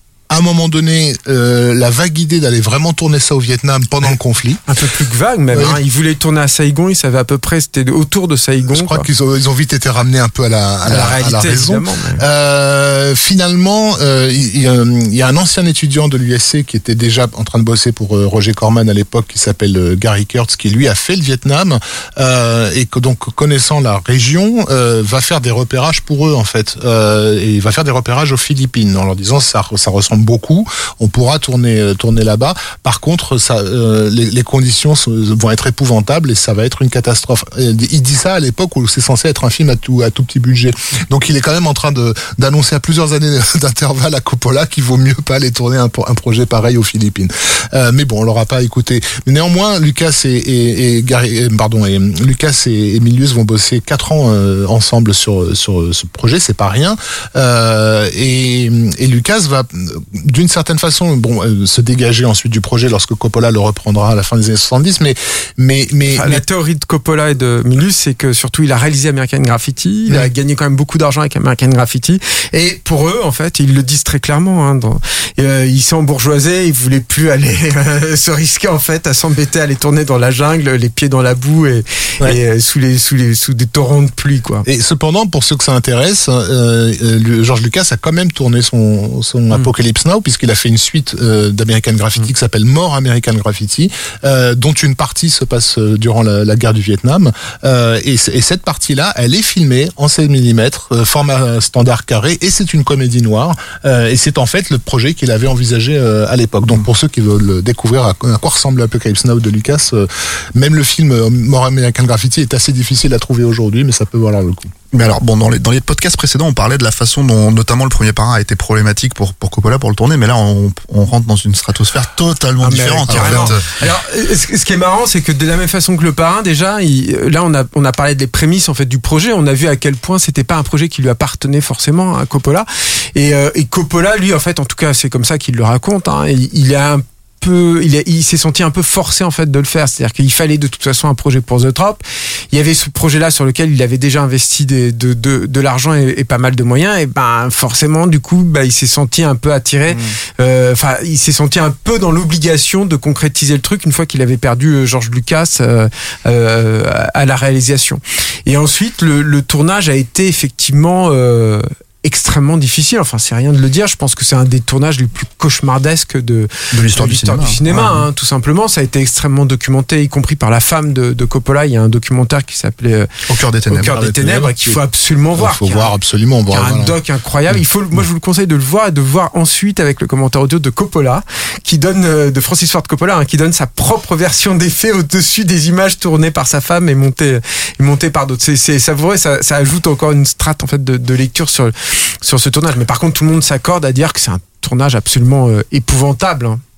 à un moment donné euh, la vague idée d'aller vraiment tourner ça au Vietnam pendant le conflit. un peu plus que vague même Oui. hein. ils voulaient tourner à Saigon ils savaient à peu près c'était autour de Saigon Je crois qu'ils ont, ils ont vite été ramenés un peu à la, à à la réalité raison. évidemment mais- Euh, finalement, euh, il, y a- il y a un ancien étudiant de l'USC qui était déjà en train de bosser pour Roger Corman à l'époque, qui s'appelle Gary Kurtz, qui lui a fait le Vietnam et que donc connaissant la région, va faire des repérages pour eux en fait, et il va faire des repérages aux Philippines en leur disant ça, ça ressemble beaucoup, on pourra tourner euh, tourner là-bas. Par contre, ça, euh, les, les conditions vont être épouvantables et ça va être une catastrophe. Il dit ça à l'époque où c'est censé être un film à tout à tout petit budget. Donc il est quand même en train d'annoncer à plusieurs années d'intervalle à Coppola qu'il vaut mieux pas aller tourner un, un projet pareil aux Philippines. Euh, mais bon, on l'aura pas écouté. Néanmoins, Lucas et, et, et Gary, et- pardon, et Lucas et, et Milius vont bosser quatre ans euh, ensemble sur sur ce projet, c'est pas rien. Euh, et, et Lucas va d'une certaine façon, bon, euh, se dégager ensuite du projet lorsque Coppola le reprendra à la fin des années 70. Mais mais mais, Enfin, mais la théorie de Coppola et de Milius, c'est que surtout il a réalisé American Graffiti, il a gagné quand même beaucoup d'argent avec American Graffiti, et pour eux, en fait, ils le disent très clairement, hein, dans, euh, ils sont bourgeoisés, ils voulaient plus aller euh, se risquer en fait à s'embêter à aller tourner dans la jungle, les pieds dans la boue et, Ouais. et, euh, sous les sous les sous des torrents de pluie, quoi. Et cependant, pour ceux que ça intéresse, euh, euh, le- George Lucas a quand même tourné son, son Apocalypse Apocalypse Now, puisqu'il a fait une suite euh, d'American Graffiti qui s'appelle More American Graffiti, euh, dont une partie se passe euh, durant la, la guerre du Vietnam. Euh, et, cette partie-là, elle est filmée en 16 mm, format standard carré, et c'est une comédie noire. Et c'est en fait le projet qu'il avait envisagé à l'époque. Donc pour ceux qui veulent découvrir à, quoi ressemble Apocalypse Now de Lucas, même le film More American Graffiti est assez difficile à trouver aujourd'hui, mais ça peut valoir le coup. Mais alors, bon, dans les, dans les podcasts précédents, on parlait de la façon dont, notamment, le premier parrain a été problématique pour, pour Coppola pour le tourner, mais là, on, on rentre dans une stratosphère totalement Ah, différente. Alors, ce qui est marrant, c'est que de la même façon que le parrain, déjà, il- là, on a, on a parlé des prémices en fait du projet. On a vu à quel point c'était pas un projet qui lui appartenait forcément à Coppola. Et, euh, et Coppola, lui, en fait, en tout cas, c'est comme ça qu'il le raconte. Hein, il, il est un peu, il, est- il s'est senti un peu forcé en fait de le faire. C'est-à-dire qu'il fallait de toute façon un projet pour The Trop. Il y avait ce projet-là sur lequel il avait déjà investi des- de, de, de l'argent et, et pas mal de moyens. Et ben forcément, du coup, bah, il s'est senti un peu attiré. Euh, Enfin, il s'est senti un peu dans l'obligation de concrétiser le truc une fois qu'il avait perdu euh, George Lucas euh, euh, à la réalisation. Et ensuite, le, le tournage a été effectivement euh, extrêmement difficile. Enfin, c'est rien de le dire. Je pense que c'est un des tournages les plus cauchemardesques de, De l'histoire du cinéma. cinéma, Ouais. hein, tout simplement. Ça a été extrêmement documenté, y compris par la femme de, de Coppola. Il y a un documentaire qui s'appelait euh, Au cœur des Au ténèbres. cœur des ténèbres qu'il faut absolument voir. Il faut voir absolument. qui a voir, un voilà. doc incroyable. Il faut, moi, je vous le conseille de le voir et de voir ensuite avec le commentaire audio de Coppola, qui donne, euh, de Francis Ford Coppola, hein, qui donne sa propre version des faits au-dessus des images tournées par sa femme et montées, et montées par d'autres. C'est, c'est savoureux, ça, ça ajoute encore une strate, en fait, de, de lecture sur, sur ce tournage. Mais par contre, tout le monde s'accorde à dire que c'est un tournage absolument euh, épouvantable. hein.